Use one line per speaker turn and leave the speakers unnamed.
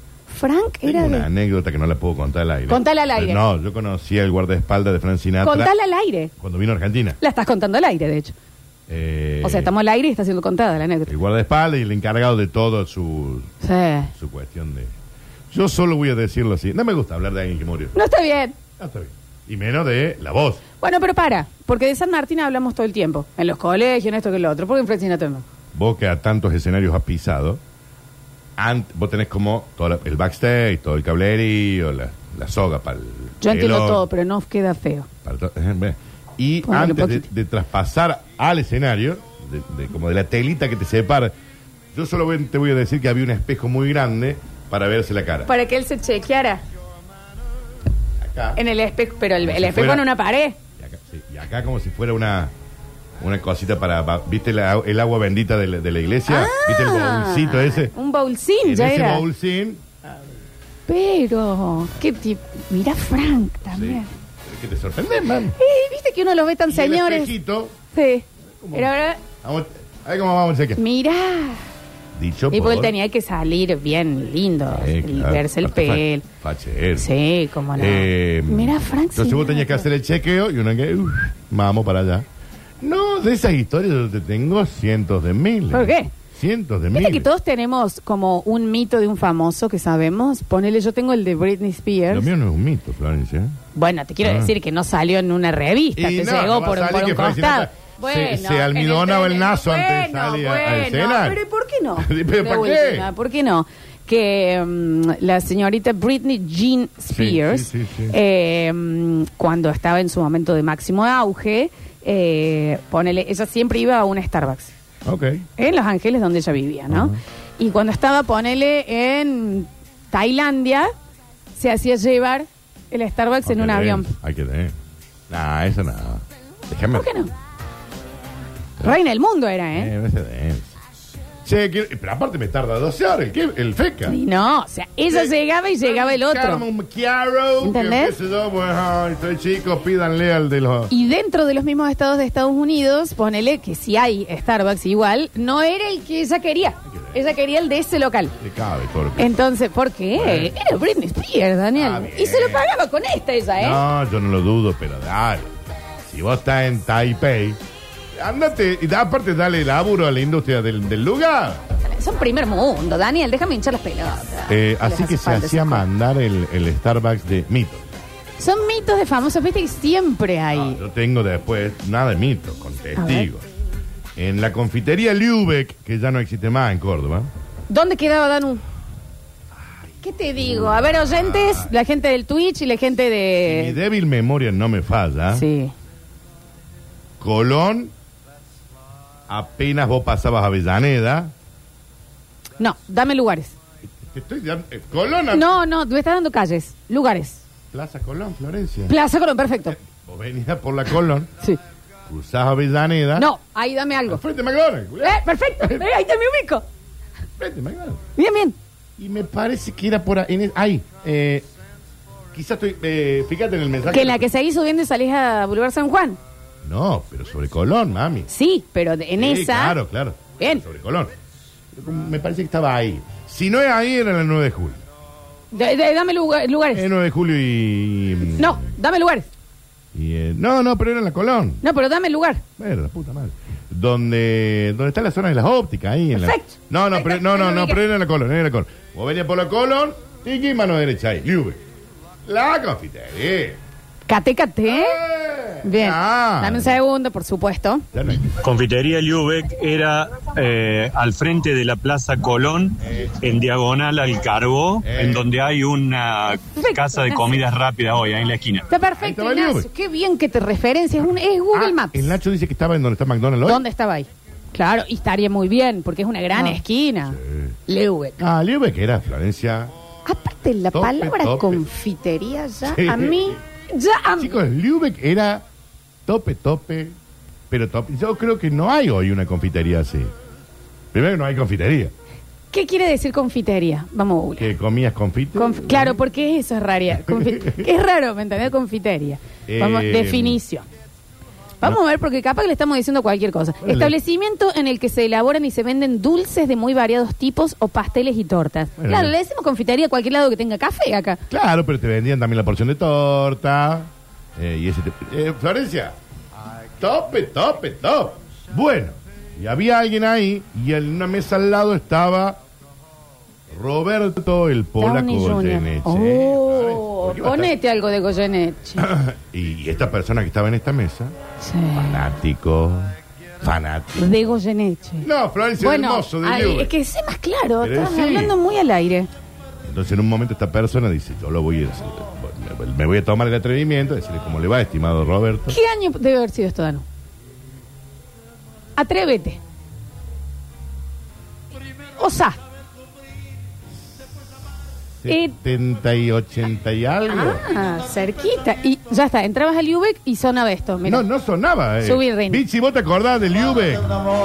Frank
Tengo
era
una
de...
anécdota que no la puedo contar al aire.
Contala al aire.
Pero No, yo conocí al guardaespaldas de Frank Sinatra
Contala al aire.
cuando vino a Argentina.
La estás contando al aire, de hecho.
Eh,
O sea, estamos al aire y está siendo contada la anécdota.
El guardaespaldas y el encargado de todo su,
Sí.
su cuestión de... Yo solo voy a decirlo así. No me gusta hablar de alguien que murió.
No está bien.
Ah, está bien. Y menos de la voz.
Bueno, pero para. Porque de San Martín hablamos todo el tiempo. En los colegios, en esto que en lo otro. Porque en Frank Sinatra no.
Vos que a tantos escenarios has pisado, ant- vos tenés como todo la- el backstage, todo el cablerío, la, la soga para el.
Yo entiendo todo, pero no queda feo.
eh, y
Ponele
antes de,
poquito.
de traspasar al escenario, de- de- como de la telita que te separa, yo solo voy- te voy a decir que había un espejo muy grande para verse la cara.
Para que él se chequeara
Acá.
en el espejo. Pero el,
Como
el
si
espejo
fuera-
en una pared.
Y acá, sí, y acá como si fuera una una cosita para, pa- viste la- el agua bendita de la, de la iglesia, viste el
Ah,
bolsito ese.
Un bolsín,
En
ya
ese
era.
bolsín,
Pero, qué tipo. Mira Frank
sí,
también.
es que te sorprende, man.
Eh, Viste que uno los ve tan
Y el
señores.
espejito,
Sí. Pero ahora,
vamos, a ver cómo vamos a hacer que-
mirá.
Dicho
Y
por-
porque él tenía que salir bien lindo,
Eh,
y
claro,
verse el
aparte fa-
pelo.
Fachero.
Sí, como no.
Eh,
Mirá, Frank.
Entonces vos
Sinatra.
tenías que hacer el chequeo y una que, uff, vamos para allá. No, de esas historias yo te tengo cientos de miles.
¿Por qué?
Cientos de
Viste que
miles.
todos tenemos como un mito de un famoso que sabemos. Ponele, yo tengo el de Britney
Lo
Spears.
mío no es un mito, Florencia.
Bueno, te quiero
Ah.
decir que no salió en una revista,
Y
te
no,
llegó
no va
por,
a salir
por un
que Florencia
costado.
no está- se- se almidonaba
en
el naso antes de salir a- a escenar.
Pero ¿y por qué no?
¿Pero
De
para qué?
última, ¿Por qué no? Que mm, la señorita Britney Jean Spears,
sí, sí, sí.
eh, mm, cuando estaba en su momento de máximo auge, eh, ponele, ella siempre iba a una Starbucks
Ok.
en Los Ángeles donde ella vivía, ¿no?
Ajá.
Y cuando estaba, ponele, en Tailandia, se hacía llevar el Starbucks en
Hay
un
que
avión.
tener, Hay que tener. Nah, eso nada. Déjame.
¿Por qué no? Reina del mundo era, ¿eh?
Eh, no se den. Che, que- pero aparte me tarda 12 horas el, que- el feca.
Y no, o sea, ella
Sí.
llegaba y llegaba el otro.
Eh. Carmen Chiaro, que
¿Entendés?
qué sé yo, pues, ay, estoy chico, pídanle al de los...
Y dentro de los mismos estados de Estados Unidos, ponele que si hay Starbucks igual, no era el que ella quería. Ella quería el de ese local.
Le cabe, torpe.
Entonces, ¿por qué?
Bueno.
Era Britney Spears,
Ah,
Daniel.
bien.
Y se lo pagaba con esta ella, ¿eh?
No, yo no lo dudo, pero dale. Si vos estás en Taipei, andate y da- aparte dale laburo a la industria del, del lugar.
Son primer mundo, Daniel, déjame hinchar las pelotas.
Eh,
No les
así
hace
que se
falta
hacía
esas cosas.
mandar el, el Starbucks de mito.
Son mitos de famosos, viste que siempre hay.
No, Ah, yo tengo después nada de mito, con
ver.
testigos. En la confitería Lübeck, que ya no existe más en Córdoba,
¿Dónde quedaba Danu? ¿Qué te digo? A ver, oyentes, la gente del Twitch y la gente
si mi
de.
débil memoria no me
Eh.
falla,
Sí.
Colón, apenas vos pasabas a Avellaneda.
No, dame lugares.
Te estoy dando- eh, Colón, a-
No, no, me estás dando calles. Lugares.
Plaza Colón, Florencia.
Plaza Colón, perfecto.
Vos venías por la Colón,
Sí.
cruzás Avellaneda.
No, ahí dame algo.
Frente a McDonald's, culiao.
Eh, perfecto. eh, ahí te me ubico.
Frente a McDonald's.
Bien, bien.
Y me parece que era por ahí. en el- ahí, eh, quizás estoy. eh, fíjate en el mensaje.
Que en la que seguís subiendo y salís a Boulevard San Juan.
No, pero sobre Colón, mami.
Sí, pero de- en
Sí,
esa.
Claro, claro.
Bien.
Sobre Colón. Pero como Me parece que estaba ahí. Si no es ahí, era la 9 de julio.
de- de- dame lugar- lugares.
Es 9 de julio y.
No, dame lugares.
y, eh, no, no, pero era en la Colón.
No, pero dame lugar.
Bueno, la puta madre. Donde, donde está la zona de las ópticas, ahí en la.
Perfecto.
No, no, pero,
Perfecto,
no, no,
me
no,
ubiqué.
pero era en la Colón, era en la Colón. Vos venías por la Colón, y mano derecha ahí, Liube. La confitería.
Catecate. ¿Eh? Bien.
Ah.
Dame un segundo, por supuesto.
Ya no hay-
Confitería Lübeck era eh, al frente de la Plaza Colón, en diagonal al Carbo,
Eh.
en donde hay una
Perfecto,
casa de
gracias.
comidas rápidas hoy, ahí en la esquina.
Está
Ahí
perfecto,
estaba el
Ignacio.
Uber.
Qué bien que te referencias. Es, un- es Google
Ah,
Maps.
El Nacho dice que estaba en donde está McDonald's hoy.
¿Dónde estaba ahí? Claro, y estaría muy bien, porque es una gran esquina. Leubeck.
Ah, Liube, que era Florencia.
Aparte, la
Tope,
palabra
tope.
confitería ya
Sí.
a mí... Ya a mí...
Chicos, Lübeck era tope, tope, pero tope. Yo creo que no hay hoy una confitería así. Primero que no hay confitería.
¿Qué quiere decir confitería? Vamos a Google.
Que comías confites.
Conf- claro, porque eso es raria. Confi- es raro, ¿me entendés? Confitería. Vamos,
Eh,
definición. Vamos a ver, porque capaz que le estamos diciendo cualquier cosa.
Ponele.
Establecimiento en el que se elaboran y se venden dulces de muy variados tipos o pasteles y tortas.
Bueno.
Claro, le decimos confitería a cualquier lado que tenga café acá.
Claro, pero te vendían también la porción de torta. eh, y ese te- eh, Florencia, tope, tope, top. Bueno, y había alguien ahí y en una mesa al lado estaba Roberto el Polaco
Downey Jr.
Goyeneche.
Oh,
¿Por qué va a estar-
ponete algo de Goyeneche.
Y esta persona que estaba en esta mesa,
Sí.
fanático, fanático.
De Goyeneche.
No, Florencia,
Bueno,
hermoso, de
ay,
Newell.
es que sé más claro,
Pero
estás
sí.
hablando muy al aire.
Entonces en un momento esta persona dice, yo lo voy a decir, me- me voy a tomar el atrevimiento, de decirle cómo le va, estimado Roberto.
¿Qué año debe haber sido esto, Danu? Atrévete. Osa. Eh,
70 y 80 y algo.
Ah, cerquita. Y ya está, entrabas al Ubeck y sonaba esto. Mira.
no, no sonaba. Eh.
Subí, Rini.
Bichi, ¿vos te acordás del Liubeck?